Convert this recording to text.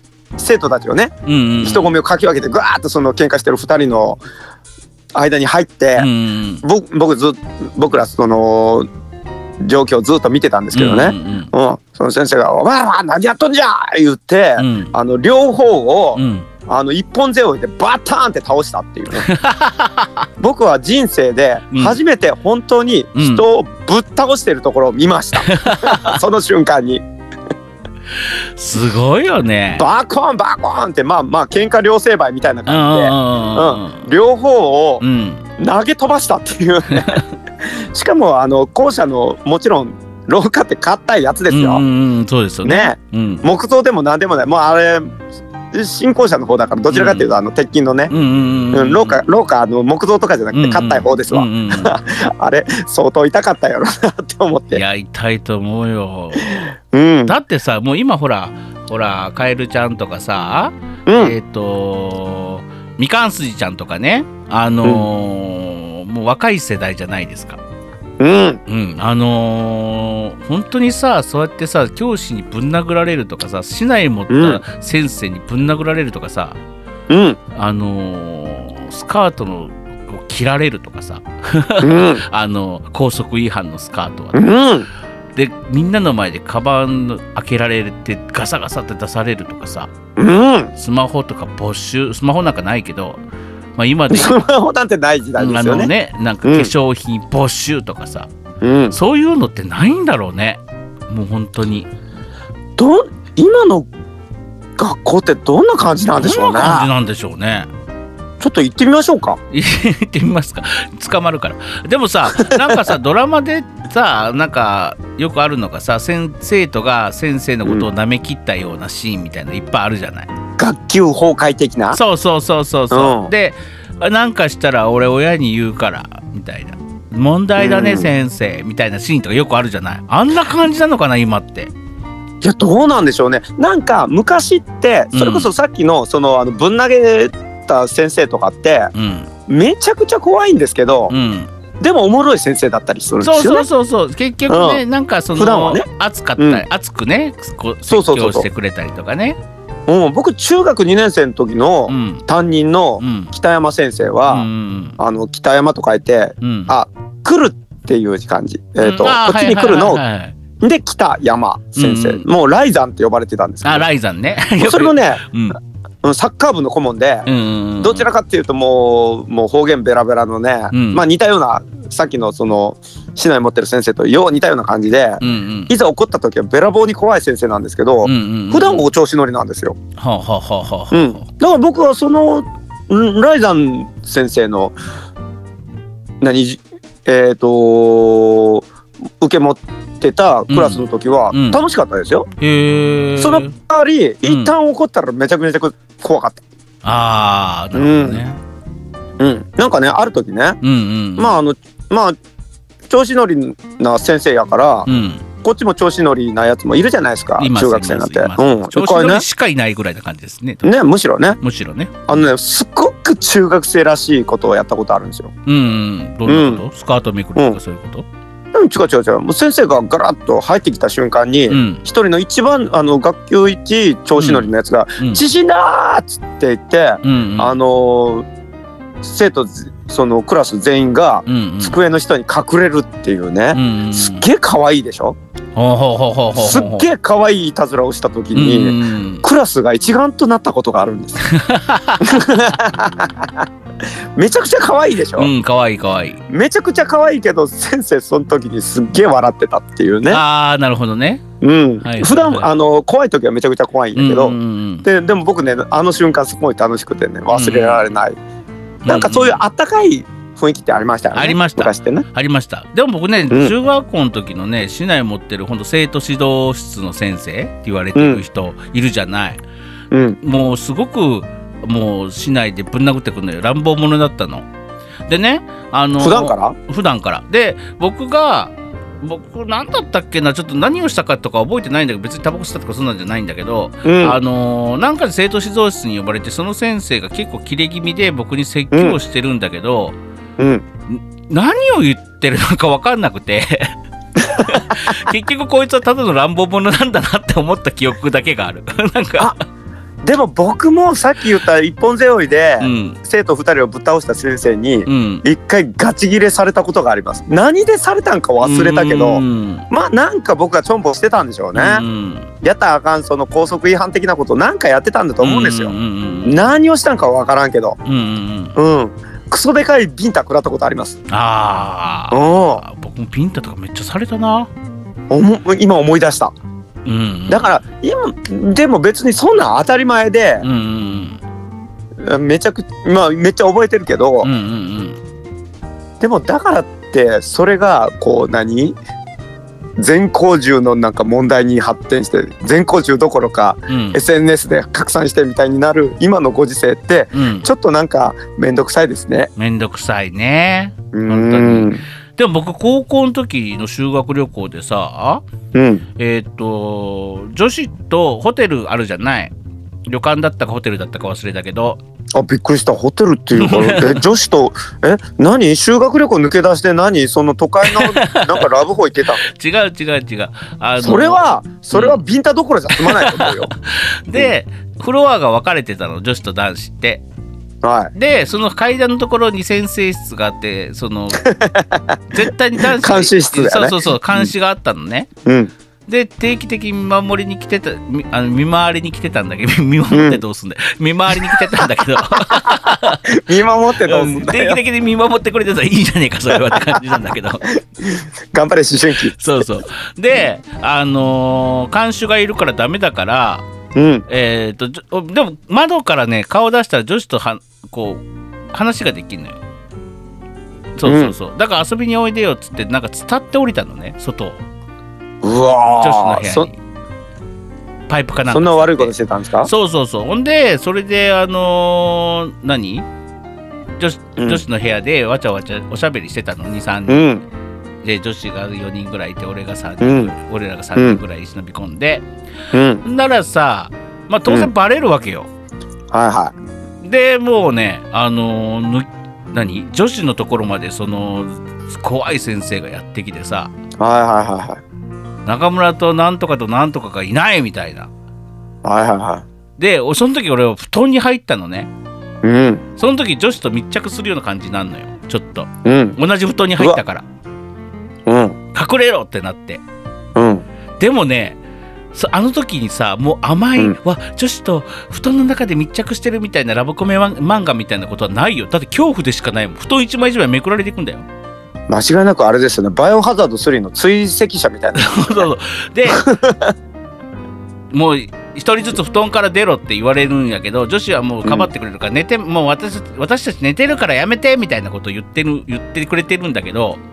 生徒たちをねうんうん。人混みをかき分けてぐわーっとその喧嘩してる2人の間に入ってう、ん僕僕ず僕らその状況をずっと見てたんですけどね、。うんその先生が「お前ら何やっとんじゃ!」言って、うんうんあの両方を、うんうん。あの一本背負いでバターンって倒したっ ていうね僕は人生でうん初めて本当に人をぶっ倒してるところを見まし た、その瞬間にすごいよね。バコンバコンってまあまあ喧嘩両成敗みたいな感うじで両方をんうんうんうん。うん。投げ飛ばしたっていう ねしかもあの校舎のもちろん廊下って硬いやつですよ、うんうんうん、そうですよね。ねうん。木造でも何でもないもうあれ新校舎の方だからどちらかというと、あの鉄筋のね、うんうんうん、廊下廊下あの木造とかじゃなくて硬い方ですわ、うんうんうんあれ相当痛かったやろなって思っいてや痛いと思うよ。うんだってさもう今ほらほらカエルちゃんとかさ、うんえっ、とみかんすじちゃんとかねあのーもう若い世代じゃないですか。うんうん、あのー本当にさそうやってさ教師にぶん殴られるとかさ市内持った先生にぶん殴られるとかさ、うんあのースカートのを切られるとかさうんあの高速違反のスカートは、うんでみんなの前でカバンの開けられてガサガサって出されるとかさ うんスマホとか没収スマホなんかないけど、まあ、今でスマホなんてない時あ代ですよのねねなんか化粧品没収とかさ、うんそういうのってないんだろうねもう本当にどん今の学校ってどんな感じなんでしょうどんなね感じなんでしょうね ちょっと行ってみましょうか行ってみますか捕まるからでも さなんかさドラマでさなんかよくあるのがさ先生とが先生のことを舐め切ったようなシーンみたいのいっぱいあるじゃない学級崩壊的なそうそうそうそうそう、うんであなんかしたら俺親に言うからみたいな問題だね、うん先生みたいなシーンとかよくあるじゃないあんな感じなのかな今っていやどうなんでしょうねなんか昔ってそれこそさっきのそのあのぶん投げた先生とかってうんめちゃくちゃ怖いんですけどう、んでもおもろい先生だったりするんですそうよそうねそうそう結局ね、なんかそ普段はの、ね熱かったり、うん熱くねこうそ説うそうそうそう教してくれたりとかねうん、僕中学2年生の時のうん担任のうん北山先生うは、んあの北山と書いてうんあ「来る」っていう感じ、えーとうんあーこっちに来るはの、いはいはいはいで北山先生、うんもうライザンって呼ばれてたんですけあど ライザンねそれもね、うんううんサッカー部の顧問で、うんどちらかっていうともうもう方言ベラベラのね、うんまあ似たようなさっきのその市内持ってる先生とよう似たような感じで、うんうんいざ怒った時はべらぼうに怖い先生なんですけど、うんうん普段はお調子乗りなんですよ。はあはあはあはあうん、だから僕はそのんライザン先生の何じえっ、と受け持ってたクラスの時はうんうん楽しかったですよ。へえその代わり一旦怒ったらめちゃくちゃ怖かっああなるほどねた。うん、なんかねある時ね、うんうんまああのまあ調子乗りな先生やから、うんこっちも調子乗りなやつもいるじゃないですかいます中学生なんて。いますいますうん、調こ子れ乗ねりしかいないぐらいな感じですねねむしろねむしろねあのねすごく中学生らしいことをやったことあるんですよ。うんうんどんなことスカートめくるとうかそういうことうん、違う違う違う。もう先生がガラッと入ってきた瞬間に、うん一人の一番あの学級一調子乗りのやつがうん「地震だ!」っつって言って、うんうんあのー生徒ずそのクラス全員がうんうん机の下に隠れるっていうね、うんうんすっげえ可愛いでしょ、ほうほうほうほうほうすっげえ可愛いいたずらをした時に、うんうんクラスが一丸となったことがある んですよめちゃくちゃ可愛いでしょ、うんうんかわいいかわいいめちゃくちゃ可愛いけど先生その時にすっげえ笑ってたっていうねああなるほどねうん、はい普段、はいはいあの怖い時はめちゃくちゃ怖いんだけど、うんうんででも僕ねあの瞬間すごい楽しくてね忘れられない、なんかそういうあったかい雰囲気ってありましたよねありました昔ってねありましたでも僕ね、うん中学校の時のね市内持ってるほんと生徒指導室の先生って言われてる人いるじゃない、うんもうすごくもう市内でぶん殴ってくるのよ乱暴者だったのでねあの普段から普段からで僕が僕何だったっけなちょっと何をしたかとか覚えてないんだけど別にタバコ吸ったとかそんなんじゃないんだけど、うんあのーなんかで生徒指導室に呼ばれてその先生が結構キレ気味で僕に説教してるんだけど、うん何を言ってるのか分かんなくて結局こいつはただの乱暴者なんだなって思った記憶だけがあるなんかでも僕もさっき言った一本背負いで、うん生徒2人をぶっ倒した先生にうん一回ガチギレされたことがあります何でされたんか忘れたけどうんまあなんか僕がチョンボしてたんでしょうね、うんやったらあかんその校則違反的なことなんかやってたんだと思うんですよ、うんうん何をしたんかは分からんけどうんうんうんうん。クソでかいビンタ食らったことあります。あーおあ僕もピンタとかめっちゃされたなおも今思い出した。うんだから今でも別にそんなん当たり前でうんうんめちゃくまあめっちゃ覚えてるけどうんう、んうんでもだからってそれがこう何全校中のなんか問題に発展して全校中どころかうん SNS で拡散してみたいになる今のご時世ってうんちょっとなんか面倒くさいですね。めんどくさいねうんでも僕高校の時の修学旅行でさうんえーっと女子とホテルあるじゃない旅館だったかホテルだったか忘れたけどあびっくりしたホテルっ ていうからえ女子とえ何修学旅行抜け出して何その都会のなんかラブホ行ってた違う違う違うあののそれはそれはビンタどころじゃ済まないと思 うよでフロアが分かれてたの女子と男子ってはいでその階段のところに先生室があってそ の絶対に男子監視室だよねそうそうそう監視があったのね、うんで定期的に見守りに来てたみあの見回りに来てたんだけど見守ってどうすんだよ、見回りに来てたんだ けど見守ってどううすんんだ定期よ的に見守ってくれてたらいいじゃねえかそれはって感じなんだけど頑張れ思春期そうそうであのー監修がいるからダメだからうんえー、とじょでも窓からね顔出したら女子とはこう話ができるのよそうそうそう、だから遊びにおいでよっつってなんか伝って降りたのね外をう女子のわ部ー屋そにパイプかなんかそんな悪いことしてたんですかそうそうそうほんでそれであのー何女子うん女子の部屋でわちゃわちゃおしゃべりしてたの23う人、んで女子が4人ぐらいいて俺が3う人、ん俺らが3人ぐらい忍び込んで、うんならさまあ当う然バレるわけよ、はいはでもうねあのーぬ何女子のところまでその怖い先生がやってきてさいはいはいはい中村となんとかとなんとかがいないみたいなはいはいはでおその時俺は布団に入ったのねいうんその時女子と密着するような感じになるのよちょっとうん同じ布団に入ったからうん隠れろってなってうんでもねそあの時にさもう甘い、うんわ女子と布団の中で密着してるみたいなラブコメマン漫画みたいなことはないよだって恐怖でしかないもん布団一枚一枚めくられていくんだよ間違いなくあれですよねバイオハザード3の追跡者み たい なそうそうでもう一人ずつ布団から出ろって言われるんやけど女子はもうかばってくれるから、寝てもう私私たち寝てるからやめてみたいなことを言ってる言ってくれてるんだけど、